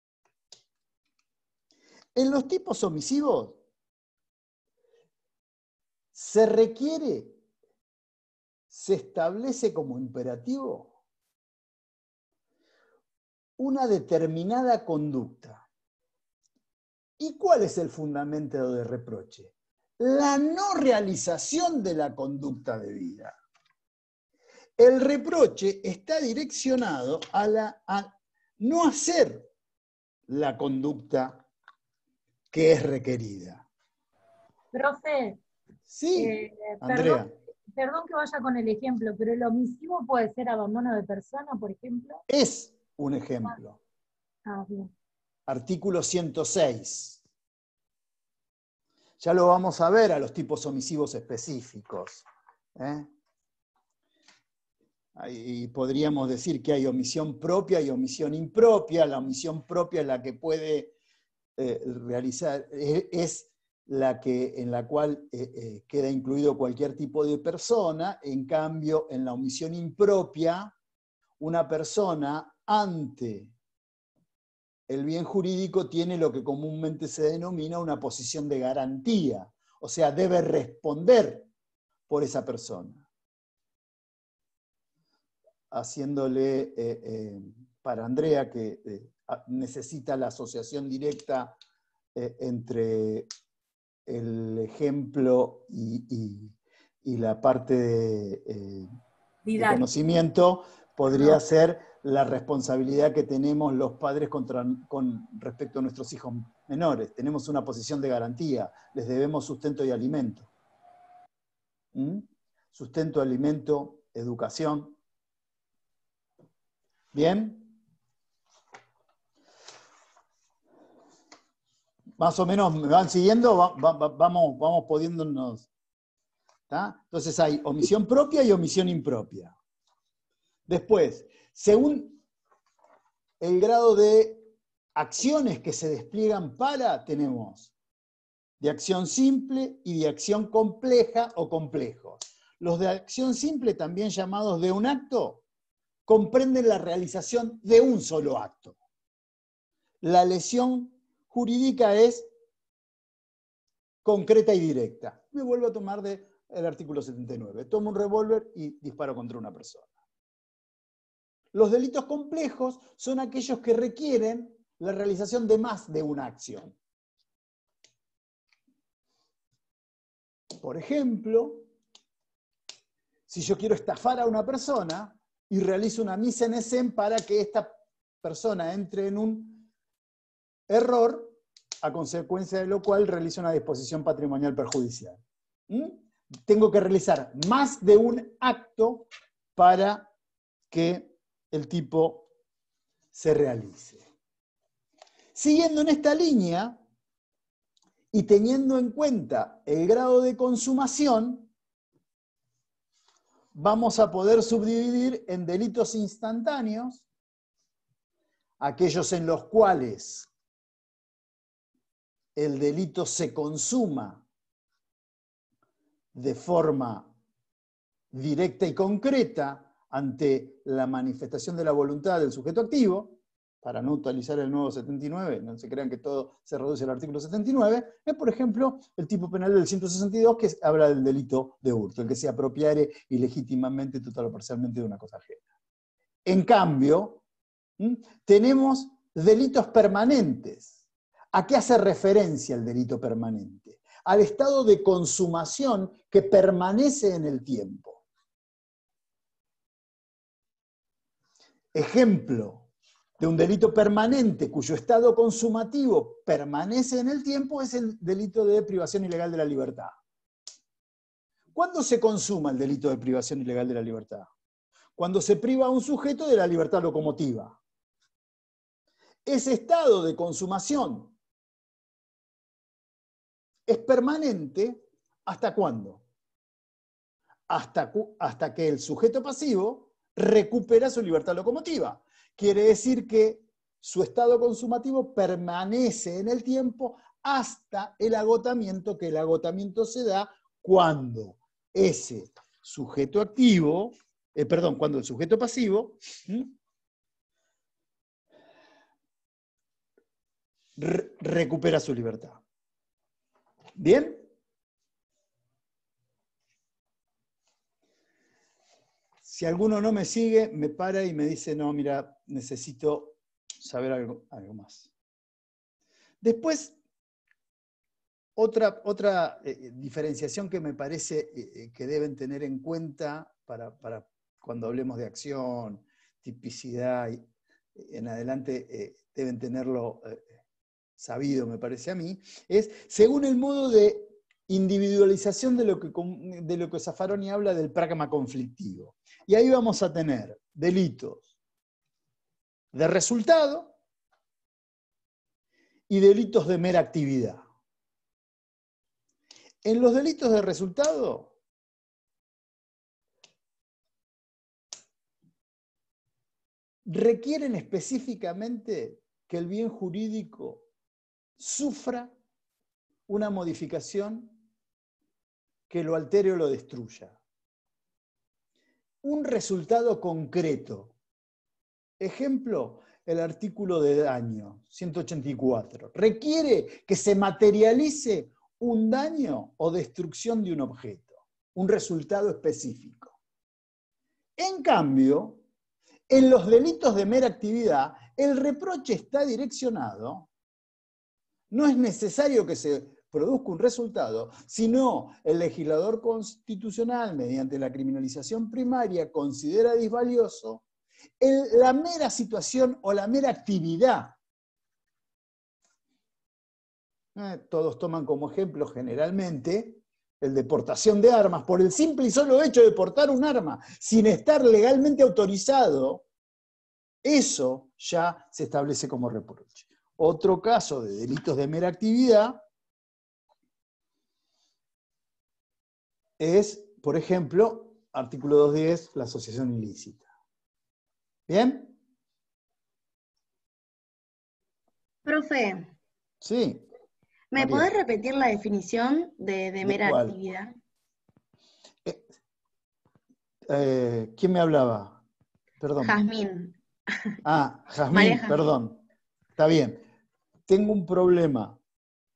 En los tipos omisivos se requiere, se establece como imperativo una determinada conducta. ¿Y cuál es el fundamento de reproche? La no realización de la conducta debida. El reproche está direccionado a, la, no hacer la conducta que es requerida. Profe, sí, eh, Andrea. Perdón, que vaya con el ejemplo, pero el omisivo puede ser abandono de persona, por ejemplo. Es un ejemplo. Ah, bien. Artículo 106. Ya lo vamos a ver a los tipos omisivos específicos. ¿eh? Y podríamos decir que hay omisión propia y omisión impropia. La omisión propia es la que puede eh, realizar, e, es la que, en la cual eh, eh, queda incluido cualquier tipo de persona. En cambio, en la omisión impropia, una persona ante el bien jurídico tiene lo que comúnmente se denomina una posición de garantía, o sea, debe responder por esa persona haciéndole eh, eh, para Andrea, que eh, necesita la asociación directa entre el ejemplo y, la parte de, conocimiento, podría ser la responsabilidad que tenemos los padres con respecto a nuestros hijos menores. Tenemos una posición de garantía, les debemos sustento y alimento. ¿Mm? Sustento, alimento, educación, ¿Bien? Más o menos, ¿me van siguiendo? vamos, vamos pudiéndonos. Entonces hay omisión propia y omisión impropia. Después, según el grado de acciones que se despliegan para, tenemos de acción simple y de acción compleja o complejo. Los de acción simple, también llamados de un acto, comprenden la realización de un solo acto. La lesión jurídica es concreta y directa. Me vuelvo a tomar del artículo 79. Tomo un revólver y disparo contra una persona. Los delitos complejos son aquellos que requieren la realización de más de una acción. Por ejemplo, si yo quiero estafar a una persona, y realizo una mise en escena para que esta persona entre en un error, a consecuencia de lo cual realizo una disposición patrimonial perjudicial. ¿Mm? Tengo que realizar más de un acto para que el tipo se realice. Siguiendo en esta línea y teniendo en cuenta el grado de consumación, vamos a poder subdividir en delitos instantáneos aquellos en los cuales el delito se consuma de forma directa y concreta ante la manifestación de la voluntad del sujeto activo, para no utilizar el nuevo 79, no se crean que todo se reduce al artículo 79, es por ejemplo el tipo penal del 162 que habla del delito de hurto, el que se apropiare ilegítimamente, total o parcialmente de una cosa ajena. En cambio, tenemos delitos permanentes. ¿A qué hace referencia el delito permanente? Al estado de consumación que permanece en el tiempo. Ejemplo de un delito permanente cuyo estado consumativo permanece en el tiempo es el delito de privación ilegal de la libertad. ¿Cuándo se consuma el delito de privación ilegal de la libertad? Cuando se priva a un sujeto de la libertad locomotiva. Ese estado de consumación es permanente hasta cuándo? Hasta, hasta que el sujeto pasivo recupera su libertad locomotiva quiere decir que su estado consumativo permanece en el tiempo hasta el agotamiento, que el agotamiento se da cuando ese sujeto activo, eh, perdón, cuando el sujeto pasivo recupera su libertad. ¿Bien? Si alguno no me sigue, me para y me dice, no, mira, necesito saber algo, algo más. Después, otra, otra eh, diferenciación que me parece eh, eh, que deben tener en cuenta para, cuando hablemos de acción, tipicidad, y en adelante deben tenerlo sabido, me parece a mí, es según el modo de individualización de lo que, de lo que habla del pragma conflictivo. Y ahí vamos a tener delitos de resultado y delitos de mera actividad. En los delitos de resultado, requieren específicamente que el bien jurídico sufra una modificación que lo altere o lo destruya. Un resultado concreto. Ejemplo, el artículo de daño, 184. Requiere que se materialice un daño o destrucción de un objeto, un resultado específico. En cambio, en los delitos de mera actividad, el reproche está direccionado, no es necesario que se produzca un resultado, sino el legislador constitucional, mediante la criminalización primaria, considera disvalioso la mera situación o la mera actividad. Eh, todos toman como ejemplo generalmente el de portación de armas, por el simple y solo hecho de portar un arma sin estar legalmente autorizado, eso ya se establece como reproche. Otro caso de delitos de mera actividad es, por ejemplo, artículo 210, la asociación ilícita. ¿Bien? Profe. Sí. ¿Me podés repetir la definición de, mera actividad? Eh, eh, ¿Quién me hablaba? Perdón. Jazmín. Ah, Jazmín, perdón. Está bien. Tengo un problema.